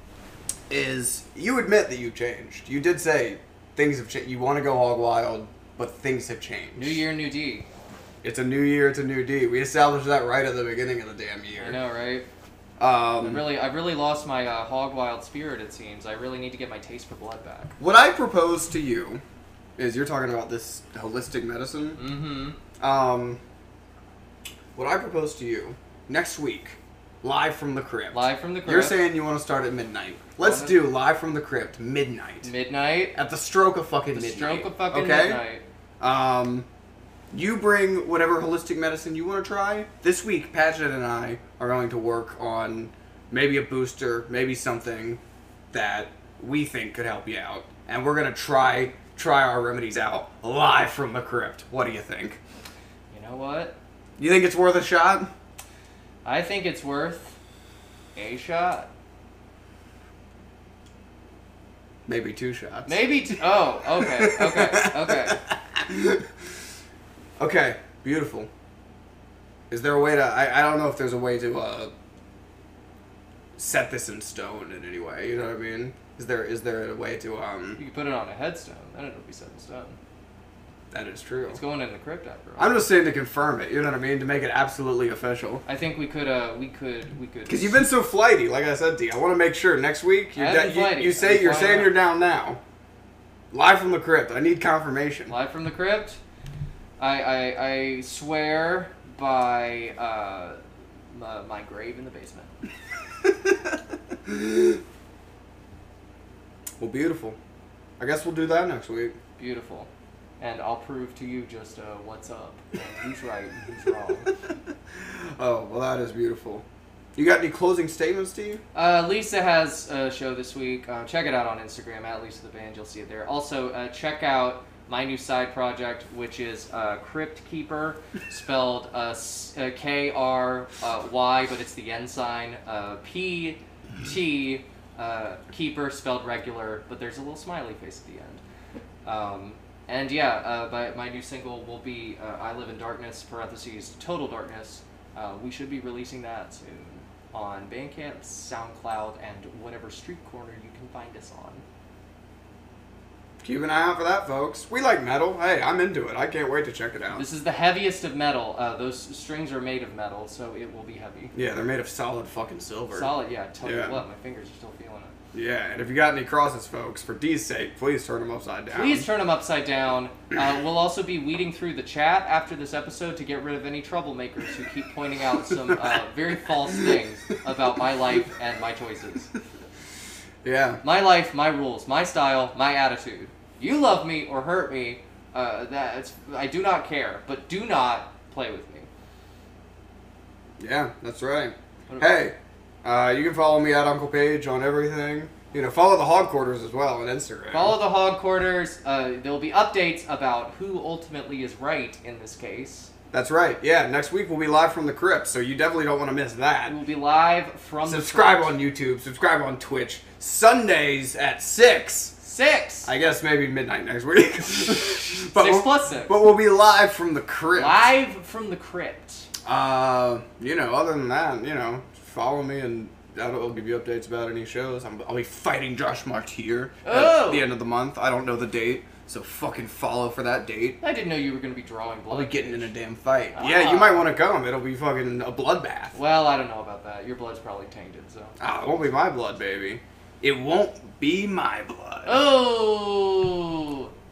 is you admit that you changed. You did say things have changed. You want to go hog wild, but things have changed. New year, new D. It's a new year. It's a new D. We established that right at the beginning of the damn year. I know, right? Um, I'm really, I've really lost my uh, hog wild spirit. It seems I really need to get my taste for blood back. What I propose to you is you're talking about this holistic medicine. Mm-hmm. Um, what I propose to you next week, live from the crypt. Live from the crypt. You're saying you want to start at midnight. Let's Wanna- do live from the crypt midnight. midnight. At the stroke of fucking The midnight. stroke of fucking okay? midnight. Um, you bring whatever holistic medicine you want to try. This week, Paget and I are going to work on maybe a booster, maybe something that we think could help you out, and we're gonna try try our remedies out live from the crypt. What do you think? You know what? You think it's worth a shot? I think it's worth a shot. Maybe two shots. Maybe. T- oh, okay, okay, okay. Okay, beautiful. Is there a way to? I, I don't know if there's a way to uh, set this in stone in any way. You know what I mean? Is there is there a way to You um? can put it on a headstone, then it'll be set in stone. That is true. It's going in the crypt after all. I'm just saying to confirm it. You know what I mean? To make it absolutely official. I think we could, uh, we could, we could. Because you've been so flighty, like I said to you. I want to make sure next week you're I da- haven't you, flighty. you say I'm you're flying saying up. you're down now. Live from the crypt. I need confirmation. live from the crypt. I, I, I swear by uh, my, my grave in the basement. Well, beautiful. I guess we'll do that next week. Beautiful. And I'll prove to you just uh, what's up and who's right and who's wrong. Oh, well, that is beautiful. You got any closing statements, Steve? Uh, Lisa has a show this week. Uh, check it out on Instagram at Lisa the Band. You'll see it there. Also, uh, check out my new side project, which is uh, Crypt Keeper, spelled uh, s- uh, K R uh, Y, but it's the yen sign. Uh, P T uh, Keeper, spelled regular, but there's a little smiley face at the end. Um, and yeah, uh, my, my new single will be uh, I Live in Darkness, parentheses, Total Darkness. Uh, we should be releasing that soon on Bandcamp, SoundCloud, and whatever street corner you can find us on. Keep an eye out for that, folks. We like metal. Hey, I'm into it. I can't wait to check it out. This is the heaviest of metal. Uh, those strings are made of metal, so it will be heavy. Yeah, they're made of solid fucking silver. Solid, yeah. Tell Yeah. you what, my fingers are still feeling it. Yeah, and if you got any crosses, folks, for D's sake, please turn them upside down. Please turn them upside down. Uh, we'll also be weeding through the chat after this episode to get rid of any troublemakers who keep pointing out some uh, very false things about my life and my choices. Yeah. My life, my rules, my style, my attitude. You love me or hurt me, uh, that's I do not care, but do not play with me. Yeah, that's right. What about- Hey, uh, you can follow me at Uncle Page on everything. You know, follow the Hog Quarters as well on Instagram. Follow the hog quarters. Uh, there will be updates about who ultimately is right in this case. That's right. Yeah, next week we'll be live from the crypt, so you definitely don't want to miss We that. will be live from Subscribe the on YouTube. Subscribe on Twitch. Sundays at six. six. I guess maybe midnight next week. but six we'll, plus six. But we'll be live from the crypt. live from the crypt. Uh, you know, other than that, you know, follow me and I'll give you updates about any shows. I'm, I'll be fighting Josh Martyr Oh. at the end of the month. I don't know the date, so fucking follow for that date. I didn't know you were going to be drawing blood. I'll be getting in a damn fight. Ah. Yeah, you might want to come. It'll be fucking a bloodbath. Well, I don't know about that. Your blood's probably tainted, so. Ah, it won't be my blood, baby. It won't be my blood. Oh.